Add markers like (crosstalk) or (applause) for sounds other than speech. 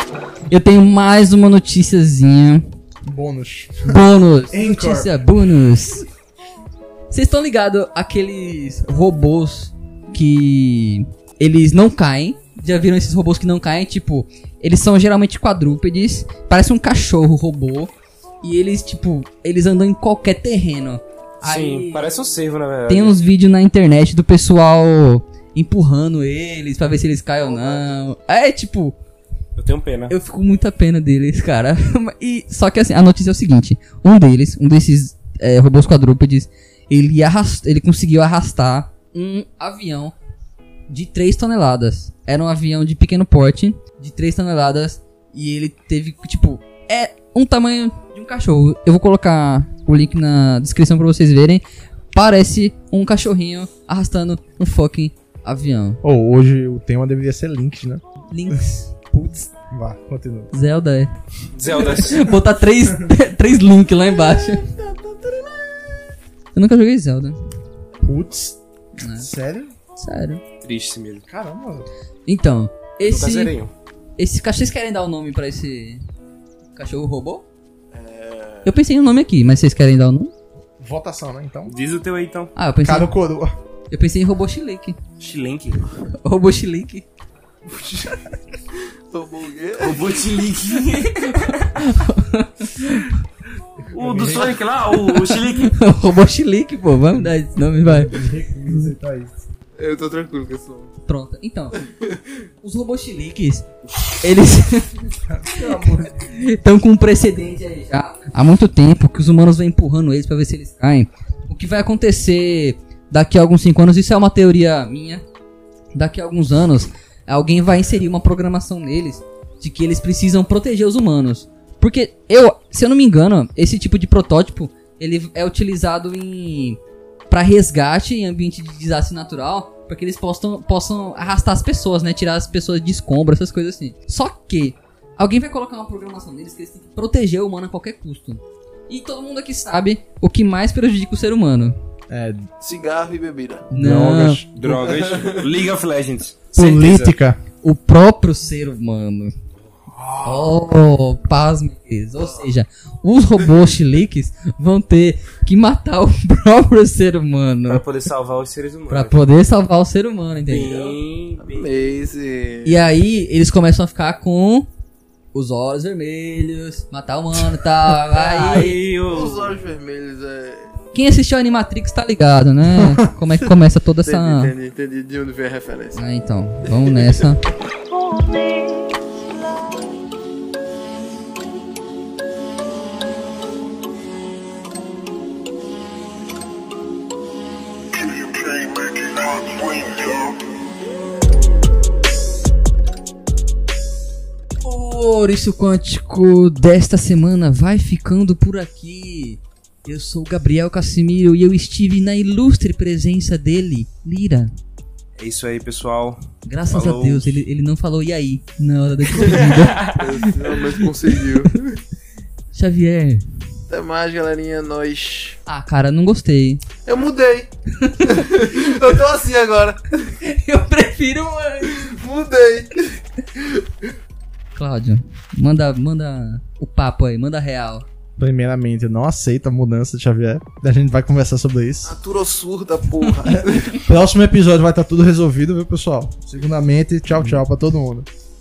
Eu tenho mais uma noticiazinha. Bônus. Bônus! Anchor. Notícia bônus! Vocês estão ligados aqueles robôs que eles não caem? Já viram esses robôs que não caem? Tipo, eles são geralmente quadrúpedes, parece um cachorro robô. E eles, tipo, eles andam em qualquer terreno. Sim, Aí parece um cervo, na verdade. tem uns vídeos na internet do pessoal empurrando eles pra ver se eles caem ou não. É, tipo, Eu tenho pena. eu fico com muita pena deles, cara. (laughs) E, só que assim, a notícia é o seguinte: um deles, um desses é, robôs quadrúpedes, ele, arrast... ele conseguiu arrastar um avião de 3 toneladas. Era um avião de pequeno porte, de 3 toneladas, e ele teve, tipo, é um tamanho de um cachorro. Eu vou colocar o link na descrição pra vocês verem. Parece um cachorrinho arrastando um fucking avião. Ou Oh, hoje o tema deveria ser links, né? Links. Putz, Vá, continua. Zelda é. Zelda. (laughs) Botar três, três Link lá embaixo. Eu nunca joguei Zelda. Putz. Né? Sério? Sério. Triste mesmo. Caramba. Então, Nunca esse. zerei um. Esse cachorro. Vocês querem dar o nome pra esse. Cachorro robô? É. Eu pensei no nome aqui, mas vocês querem dar o nome? Votação, né? Então. Diz o teu aí, então. Ah, eu pensei. Cara ou coroa. Eu pensei em robô Chilique. Chilenque. Robô (laughs) Chilique. Tomou o quê? Robô (laughs) Chilique. o do Sonic lá, o, o Chilique. robô Chilique, pô. Vamos dar esse nome, vai. Eu tô tranquilo com esse nome. Pronto. Então, os robôs chiliques, eles estão (laughs) com um precedente aí já. Há muito tempo que os humanos vêm empurrando eles pra ver se eles caem. O que vai acontecer daqui a alguns 5 anos, isso é uma teoria minha. Daqui a alguns anos, alguém vai inserir uma programação neles de que eles precisam proteger os humanos. Porque eu, se eu não me engano, esse tipo de protótipo, ele é utilizado em para resgate em ambiente de desastre natural, para que eles possam, possam arrastar as pessoas, né? Tirar as pessoas de escombro, essas coisas assim. Só que alguém vai colocar uma programação neles que eles têm que proteger o humano a qualquer custo. E todo mundo aqui sabe o que mais prejudica o ser humano. É, Cigarro e bebida. Não, drogas. Drogas. League of Legends. Certeza. Política. o próprio ser humano. Oh, pasmes. Ou seja, os robôs chiliques vão ter que matar o (laughs) próprio ser Pra humano poder salvar os seres humanos. para poder salvar o ser humano, entendeu? Bem, bem. Esse. E aí eles começam a ficar com os olhos vermelhos, matar humano e tal. Aí, Aí, Os o... olhos vermelhos é. quem assistiu Animatrix tá ligado, né? Como é que começa toda Entendi, essa. entendi, entendi de onde vem a referência. Ah, então, vamos nessa. O Ouriço Quântico desta semana vai ficando por aqui. Eu sou o Gabriel Cassimiro e eu estive na ilustre presença dele, Lira. É isso aí, pessoal. Graças Falou. a Deus, ele, ele não falou e aí na hora da despedida. Eu finalmente conseguiu. Xavier. Até mais, galerinha. Nós. Ah, cara, não gostei. Eu mudei. (laughs) eu tô assim agora. Eu prefiro. Mudei. Cláudio, manda, manda o papo aí, manda real. Primeiramente, eu não aceito a mudança de Xavier. A gente vai conversar sobre isso. Natura surda, porra. Próximo episódio vai estar tudo resolvido, viu, pessoal? Segundamente, tchau, tchau pra todo mundo.